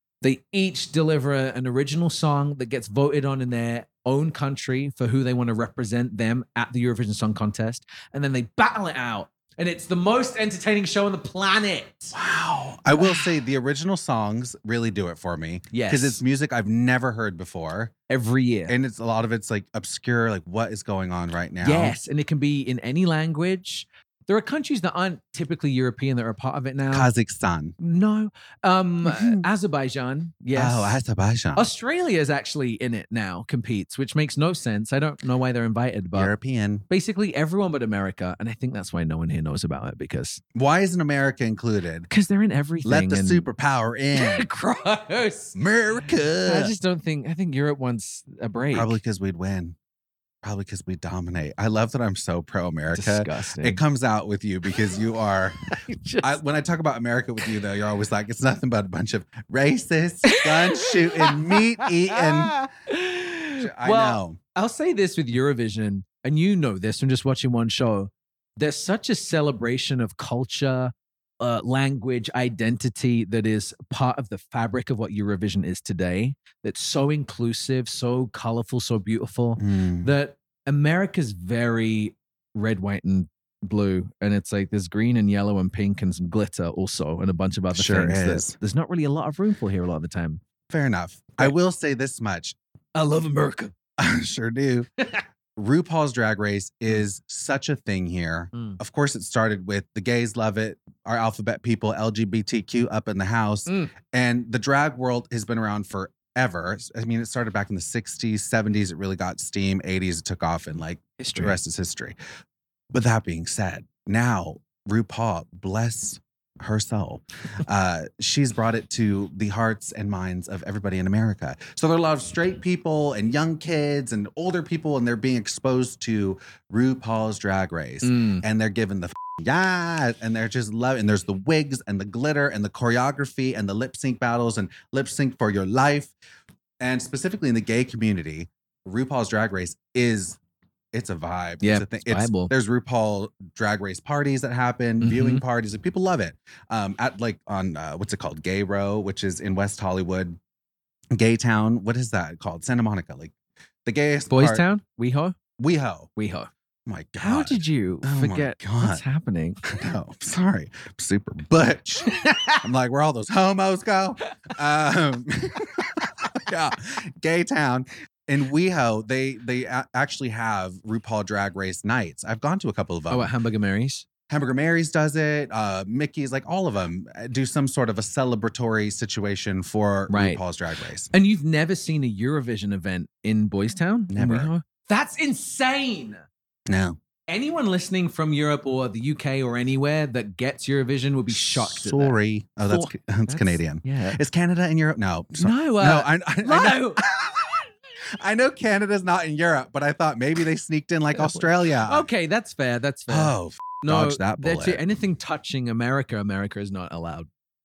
They each deliver a- an original song that gets voted on in their own country for who they want to represent them at the Eurovision Song Contest. And then they battle it out. And it's the most entertaining show on the planet. Wow. I will say the original songs really do it for me. Yes. Because it's music I've never heard before. every year. And it's a lot of it's like obscure, like what is going on right now? Yes, and it can be in any language. There are countries that aren't typically European that are a part of it now. Kazakhstan. Oh, no, um, Mhm. Azerbaijan. Yes. Oh, Azerbaijan. Australia is actually in it now, competes, which makes no sense. I don't know why they're invited, but European. basically everyone but America, and I think that's why no one here knows about it because Why isn't America included? because they're in everything. Let the and- superpower in. Gross. America. I just don't think. I think Europe wants a break. Probably because we'd win. Probably because we dominate. I love that I'm so pro America. disgusting. It comes out with you because you are. Just- I, when I talk about America with you, though, you're always like, it's nothing but a bunch of racist, gun shooting, meat eating. I know. I'll say this with Eurovision, and you know this from just watching one show. There's such a celebration of culture, uh, language, identity that is part of the fabric of what Eurovision is today. That's so inclusive, so colorful, so beautiful. Mm. That America's very red, white, and blue, and it's like there's green and yellow and pink and some glitter also, and a bunch of other Sure things. that is. there's not really a lot of room for here a lot of the time. Fair enough. I will say this much. I love America. I sure do. RuPaul's Drag Race is such a thing here. Mm. Of course, it started with the gays love it, our alphabet people, LGBTQ up in the house. Mm. And the drag world has been around forever. I mean, it started back in the 60s, 70s. It really got steam. 80s, it took off, and like the History. rest is history. But that being said, now RuPaul, bless her soul, uh, she's brought it to the hearts and minds of everybody in America. So there are a lot of straight people and young kids and older people, and they're being exposed to RuPaul's Drag Race, Mm. and they're given the. Yeah, and they're just loving. And there's the wigs and the glitter and the choreography and the lip sync battles and lip sync for your life. And specifically in the gay community, RuPaul's Drag Race is it's a vibe. Yeah, it's a thing. it's Bible. there's RuPaul Drag Race parties that happen, Mhm. viewing parties, and people love it. Um, at like on uh, what's it called, Gay Row, which is in West Hollywood, Gay Town. What is that called? Santa Monica, like The gayest Boys part, Town? WeHo? WeHo. WeHo. My God. How did you Oh my forget God. what's happening? No, I'm sorry. I'm super butch. I'm like, where all those homos go. Um, yeah, gay town. In WeHo, they they a- actually have RuPaul Drag Race nights. I've gone to a couple of them. Oh, at Hamburger Mary's. Hamburger Mary's does it. Uh, Mickey's, like all of them, do some sort of a celebratory situation for Right. RuPaul's Drag Race. And you've never seen a Eurovision event in Boys Town? In Never. WeHo? That's insane. No, Anyone listening from Europe or the UK or anywhere that gets Eurovision would be shocked. at that. Sorry. Oh, that's, Thor- ca- that's That's- Canadian. Yeah. Is Canada in Europe? No. sorry. No, no, uh, I, I, no. I know, I know Canada's not in Europe, but I thought maybe they sneaked in like Yeah, well, Australia. okay, that's fair. That's fair. Oh, f- dodge that they're bullet. anything touching America, America is not allowed.